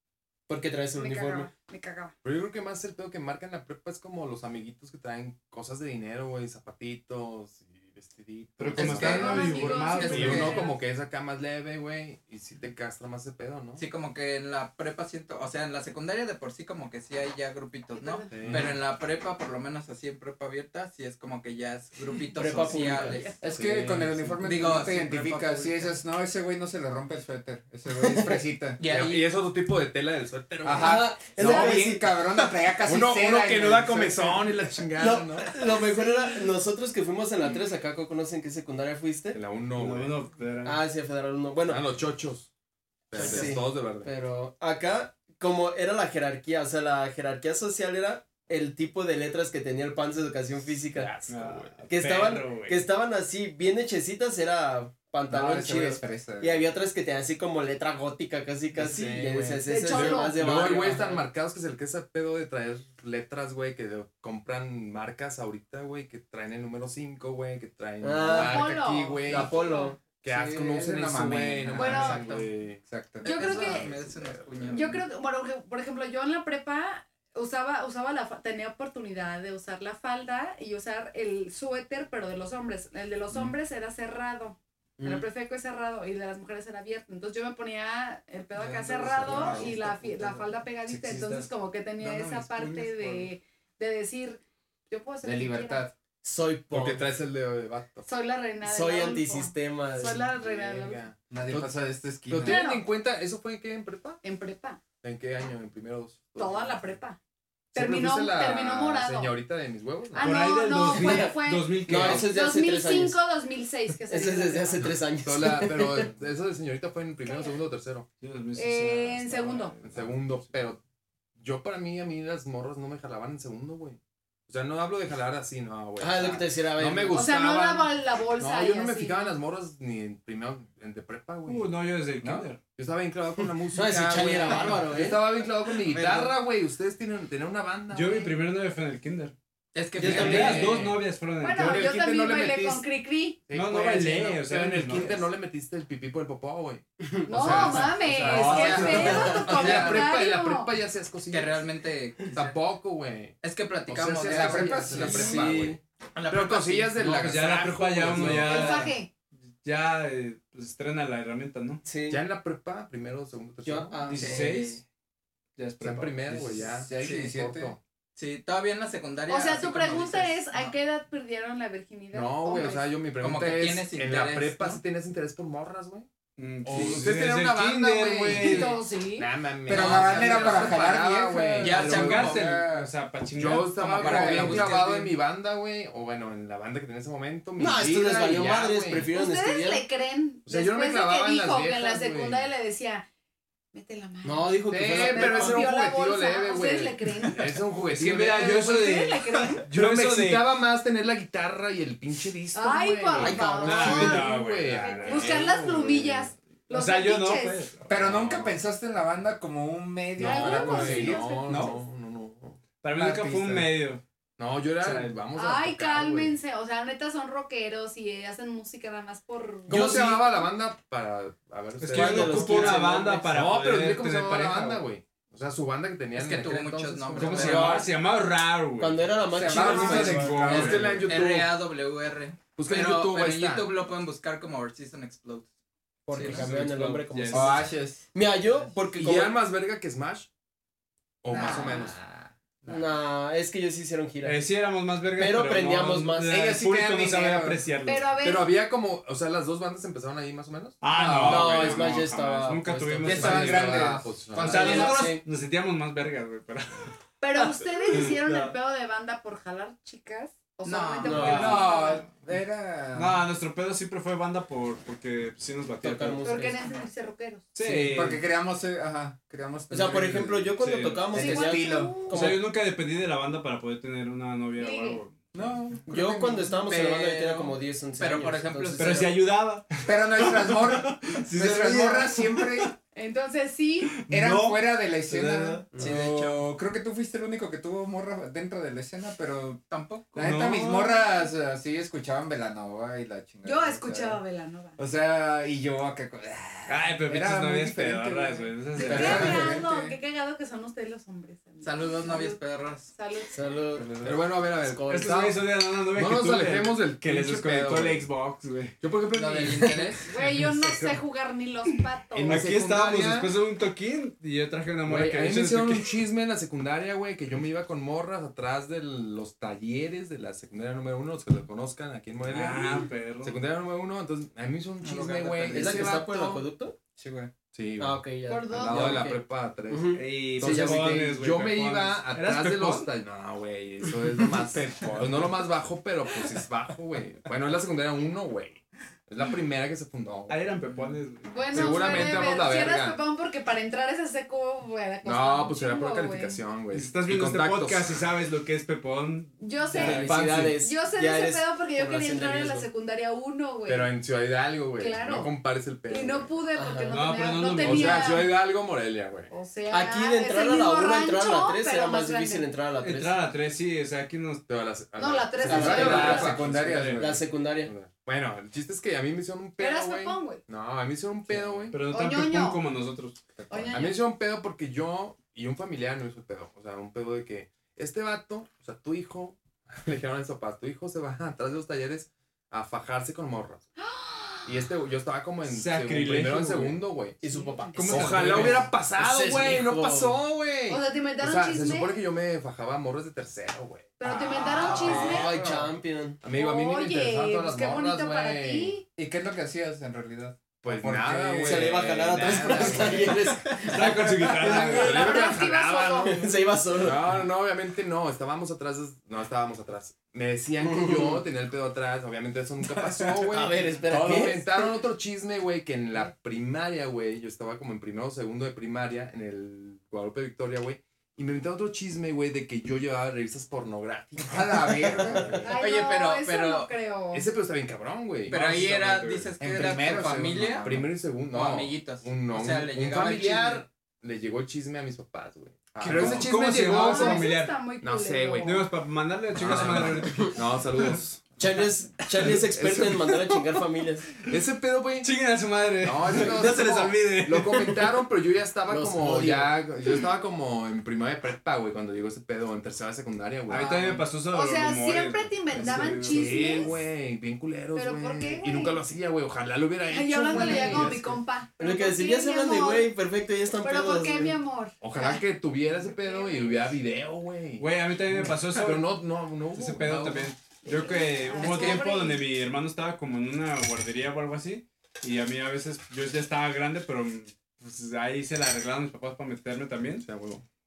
Porque traes el me uniforme. cagaba, me cagaba. Pero yo creo que más el pedo que marcan la prepa es como los amiguitos que traen cosas de dinero, güey, zapatitos y vestiditos. Pero Es como que- están con amigos, uniformados, que Y se güey. uno vean. como que es acá más leve, güey, y si te castra más ese pedo, ¿no? Sí, como que en la prepa siento, o sea, en la secundaria de por sí como que sí hay ya grupitos, ¿no? Sí. Pero en la prepa, por lo menos así en prepa abierta, sí es como que ya es grupitos Prepa sociales. Es que Sí, con el sí. uniforme Digo, tú no te siempre identificas. fue Sí, pública. esas, no, ese güey no se le rompe el suéter. Ese güey es fresita. Y ahí- Y es otro tipo de tela del suéter, güey. Ajá. Ah, Es no, lo que bien decía. cabrón, la traía casi Uno, cera uno en que no el da suéter. comezón y la chingada, ¿no? Lo mejor era nosotros que fuimos en la 3 acá, ¿conocen qué secundaria fuiste? En la uno, güey. No, no, era- Ah, sí, Federal 1. Bueno, Eran los chochos. Pero Sí. de Todos de verdad. Pero acá, como era la jerarquía, o sea, la jerarquía social era el tipo de letras que tenía el PANS de educación física. Ah, Que estaban, perro, güey. que estaban así, bien hechecitas, era No, pantalón ese chido. güey es fresa. Y había otras que tenían así como letra gótica, casi, Sí, casi. y ya decías, güey. ese De es el cholo. más de Luego hay barrio, güeyes ajá. tan marcados que se le que ese pedo de traer letras, güey, que de- compran marcas ahorita, güey, que traen el número 5, güey, que traen Ah, marca aquí, Polo. güey. Apolo. Que Sí, asco no usen es la eso, mamey, güey. No ¿no? Bueno, mames, güey. Exacto. Yo creo Eso que- me hace unos puñales. Yo creo que, bueno, que, por ejemplo, yo en la prepa usaba, usaba la, fa- tenía oportunidad de usar la falda y usar el suéter, pero de los hombres. El de los hombres era cerrado. El prefeco es cerrado y el de las mujeres era abierto. Entonces yo me ponía el pedo acá Dándole cerrado cerrado, y la, fi- la falda pegadita. Sexista. Entonces como que tenía Dándole esa las parte puñas por- de, de decir, yo puedo hacer De lo que libertad. Soy pop. Porque traes el de de vato. quiera. Soy la reina del Soy Adolfo. antisistema. Soy la reina del Adolfo. Verga. Nadie Lo- pasa de esta esquina. ¿Lo tienen en cuenta? ¿Eso fue en qué? ¿En prepa? En prepa, ¿En qué año? ¿En primero dos? toda la prepa. ¿Siempre Terminó, fuiste la terminó morado. Señorita de mis huevos. Ah, Por ahí no, del no, 2000, fue- fue- 2000 que- No, eso es de hace tres años. 2005, 2006, que Ese se es dice. desde hace tres años. Toda la- pero eso de señorita fue en primero, Calla. segundo o tercero. Sí, 2006 Eh, era- en estaba- segundo. En segundo, pero yo para mí, a mí las morras no me jalaban en segundo, güey. O sea, no hablo de jalar así, no, güey. Ah, es lo que te decía, a ver. No me O sea, no gustaban. daba la bolsa. No, y yo no me así. fijaba en las morras ni en primero, en de prepa, güey. Uh, no, yo desde el ¿No? kinder. Yo estaba bien clavado con la música. ese Charlie güey. era bárbaro, Yo ¿eh? estaba bien clavado con mi guitarra, güey. Ustedes tienen, tenían una banda. Yo mi güey. primer novio fue en el kinder. Es que Yo Mis fíjate, también. primeras dos novias fueron en el Pero Bueno, en el yo kinder también no le bailé metiste. con Cricri. Sí, No, no güey, bailé, sí, o sea, pero en mis el kinder novias. no le metiste el pipí por el popó, güey. No, sea, o mames, sea, qué o sea, pedo tu En la prepa, en la comentario. prepa ya seas que cosillas. realmente Tampoco, güey. es que platicamos O sea, de sí, la sí, prepa, sí, la sí. prepa, güey. En la Pero prepa, cosillas sí. de No, la pues ya la prepa ya uno ya- El faje. Ya eh, pues, estrena la herramienta, ¿no? Sí. Ya en la prepa, primero, segundo, tercero. Yo, ah, 16. Ya es O sea, en prepa. primero, güey, ya. Ya hay Sí, 17. corto. Sí, todavía en la secundaria. O sea, así tu como pregunta dices, es, ¿a no. qué edad perdieron la virginidad? No, güey, o hombres? sea, yo mi pregunta Como que es, tienes en la interés, prepa ¿no? sí tenías interés por morras, güey. Mm, O sí, ustedes desde tenían el una banda, kinder, güey. Todo sí. Nah, mames. Pero No, la ya banda era no para se jalar paraba, güey. Ya Para se chingarse, acabó. o sea, para chingar. Yo estaba Como como para que bien la clavado busques en mi bien. banda, güey. O bueno, en la banda que tenía en ese momento. mi No, esto vida les y valió ya, madres, güey. prefirieron ¿Ustedes estudiar. le creen? O sea, yo no me Después de clavaba que en las dijo que en la viejas, güey. secundaria le decía, mete la mano. No, dijo que Sí, fue la pero ese Me era un rompió la juguetillo bolsa. leve, güey. ¿Ustedes le creen? Es un juguetillo. Sí, vea, leve, yo eso güey. ¿Ustedes de- le creen? yo Pero me eso de- excitaba más tener la guitarra y el pinche disco, Ay, güey. papá. Ay, cabrón. No, güey, Ay, no, no, Buscar las plumillas. O Los sea, yo no, fetiches. pues. Pero nunca pensaste en la banda como un medio No, para güey. huevo, sí, conseguir. o No, sea, no, no, no. Para mí nunca fue un Artista. medio. No, yo era, O sea, vamos a tocar, Ay, güey. cálmense. O sea, neta son rockeros y eh, hacen música nada más por. ¿Cómo Yo se sí. llamaba la banda para a ver Es ustedes? que yo ¿Cuál de no los ocupo una 15 banda nombres? para No, pero poder dile cómo se tener llamaba la pareja, banda, güey. güey. O sea, su banda que tenían. Es que en aquel tuvo muchos entonces, nombres, ¿cómo ¿Cómo se se llama? llamaba? Se llamaba Raro, güey. Cuando era la Se más llamaba chida. no, Risa no, no, de no, Clown, no, Búsquenla en güey. YouTube. R-A-W-R. Búsquenla en Pero, YouTube. pero ahí Este en está. YouTube lo pueden buscar como Our Season Explodes. Porque Sí, cambiaron el nombre como yes. sea. O Ashes. Mira, yo, porque ¿Y como. eran más verga que Smash? O Ah. más o menos. Nah, es que ellos sí hicieron gira. Eh, sí éramos más vergas, Pero aprendíamos más. la- Ellos el sí público tenían no sabe dinero. apreciarlo. Pero a ver. Pero había como, o sea, las dos bandas empezaron ahí más o menos. Ah, no. No, güey, Smash ya jamás. estaba Nunca puesto. tuvimos. Ya estaban Smash. grandes. Ah, pues, O ah, sea, nosotros Sí. nos sentíamos más vergas, güey. Pero... Pero ustedes hicieron No. el pedo de banda por jalar chicas. O No, solamente no, porque les gustaba? No, Ah. era. No, nuestro pedo siempre fue banda por porque sí nos batía. Tocar pero- música. Porque eran sentirse rockeros. Sí. Porque queríamos ser. Ajá, queríamos. Eh, O sea, por ejemplo, yo cuando Sí. tocábamos Sí, tenía estilo. tú. O sea, yo nunca dependí de la banda para poder tener una novia o Ligue. algo. No. creo Yo que cuando no. estábamos en la banda yo tenía Pero- como 10, 11 pero, años. por ejemplo, entonces- Pero si ayudaba. Pero nuestras, mor- Pues Si nuestras servía. morras siempre Entonces sí, eran No. fuera de la escena. Sí, de hecho. O Creo que tú fuiste el único que tuvo morra dentro de la escena, pero Tampoco. la neta No. mis morras así escuchaban Velanova y la chingada. yo o sea. escuchaba Velanova. O sea, y yo acá. co- Ay, pero Era pinches muy novias diferente, pedorras, güey. güey. Qué Pero era cagado, diferente. Ah, qué cagado que son ustedes los hombres. amigos. Saludos, novias Salud. perras. Salud. Salud. Pero bueno, a ver, a ver. Escobar. Estos güeyes son de la nueva novia No que nos tú le- alejemos del Que les pinche desconectó pedo, el güey. Xbox, güey. Yo, por ejemplo, Lo del mi- interés. Güey, yo no sé jugar ni los patos. En la Aquí estábamos secundaria- después de un toquín y yo traje una morra Güey, que a mí hizo me el hicieron un toquín. chisme en la secundaria, güey, que yo me iba con morras atrás de los talleres de la secundaria número uno, los que lo conozcan aquí en Morelia. Ah, perro. secundaria número uno, entonces a mí me hizo un Un chisme, lugar de güey. talleres. ¿Es la ese que está por el vato- acueducto? Sí, güey. Sí, güey. Ah, ok, ya. Por Al dos. lado de la ok. prepa 3. Ujú. Y Sí, ya entonces, vi que pepones, güey, yo me pepones. iba ¿Eras atrás de los pepón? tal- No, güey, eso es lo más. pues no lo más bajo, pero pues es bajo, güey. Bueno, es la secundaria 1, güey. Es la primera que se fundó. güey. Ah, eran pepones, güey. Bueno, Seguramente fue de vamos la ver- si eras verga. pepón, porque para entrar a ese seco, güey, la cosa No, un pues era por chingo, güey. calificación, güey. Si pues, estás Y viendo este contactos. podcast y sabes lo que es pepón, Yo sé, Felicidades. yo sé ya de eres ese pedo porque yo quería población de entrar en la riesgo. secundaria 1, güey. Pero en Ciudad Hidalgo, güey. Claro. No compares el pedo. Y no güey. pude Ajá. porque no, No, tenía, pero no no lo- O sea, Ciudad tenía. Hidalgo, Morelia, güey. O sea, Aquí de entrar Ah, es a el la mismo 1, entrar a la rancho, 3 pero era más grande. difícil entrar a la 3. entrar a la 3, sí, o sea, aquí nos... Te va a las- a No, la tres a es a la la prepa. secundaria, güey. La secundaria. Bueno, el chiste es que a mí me hicieron un pedo, Eras güey. pepón, güey. No, a mí me hicieron un pedo, güey. Pero no tan Oñoño. pepón como nosotros. Oye, A mí me hicieron pedo porque yo y un familiar no hizo pedo. O sea, un pedo de que este vato, o sea, tu hijo, le dijeron a mis papás, tu hijo se va atrás de los talleres a fajarse con morras. Y este, yo estaba como en segundo, Sacrilegio, primero en güey. segundo, güey. Y su papá. ¿Cómo te Ojalá atreves? hubiera pasado, Ese es güey. mi No hijo. pasó, güey. o sea, te O inventaron sea, se chisme. supone que yo me fajaba a morras de tercero, güey. Pero te inventaron chisme. Ah, Ay, champion. Amigo, a mí ni me interesaban todas Oye, pues las qué morras, bonito para güey. ti. ¿Y qué es lo que hacías en realidad? Pues Porque nada, güey. Se le iba a jalar atrás por los Nada, güey. talleres. Estaba con su guitarra, güey. Se le iba a Atrás te ibas jalar, solo. ¿no? Se iba solo. No, no, no, obviamente no, estábamos atrás, des- no estábamos atrás. Me decían que yo tenía el pedo atrás, obviamente eso nunca pasó, güey. A ver, espera, Todos ¿qué? inventaron otro chisme, güey, que en la primaria, güey, yo estaba como en primero o segundo de primaria, en el Guadalupe Victoria, güey, y me inventaron otro chisme, güey, de que yo llevaba revistas pornográficas. A la verga. Ay, Oye, no, pero- eso pero- no creo. Ese pedo está bien cabrón, güey. Pero ahí era, dices que En era primero, tu segundo, familia Primero y segundo, o no. amiguitos. Un, no, o sea, un- le un llegaba el familiar le llegó el chisme a mis papás, güey. Ah, Pero ese chisme ¿Cómo se llegó- llamaba No, su eso familiar? está muy No sé, culero. güey. No, ibas para mandarle a chingar a su madre ahorita. Ah, No, saludos. Charlie es, Charlie es experto en mandar a chingar familias. Ese pedo, güey. Chinguen a su madre. No, ese pedo No es se les como- olvide. Lo comentaron, pero yo ya estaba Los como odio. ya yo estaba como en primera de prepa, güey, cuando llegó ese pedo en tercera de secundaria, A güey. mí también me pasó eso de O los sea, rumores, siempre güey. te inventaban Sí, chismes. Sí, güey, bien culeros, ¿Pero por qué, güey. Y güey? nunca lo hacía, güey. Ojalá lo hubiera hecho. Ay, hablándole güey. ya como mi compa. Lo que ¿Por decir, qué, ya se mi hablan de amor? güey, perfecto, ya están Pero ¿por pedos, qué, güey. mi amor? Ojalá que tuviera ese pedo y hubiera video, güey. Güey, a mí también me pasó eso. Pero no no no hubo, Ese güey, pedo no, también. Yo creo que hubo Pobre. tiempo donde mi hermano estaba como en una guardería o algo así. Y a mí a veces, yo ya estaba grande, pero pues, ahí se la arreglaron mis papás para meterme también. O sea, güey.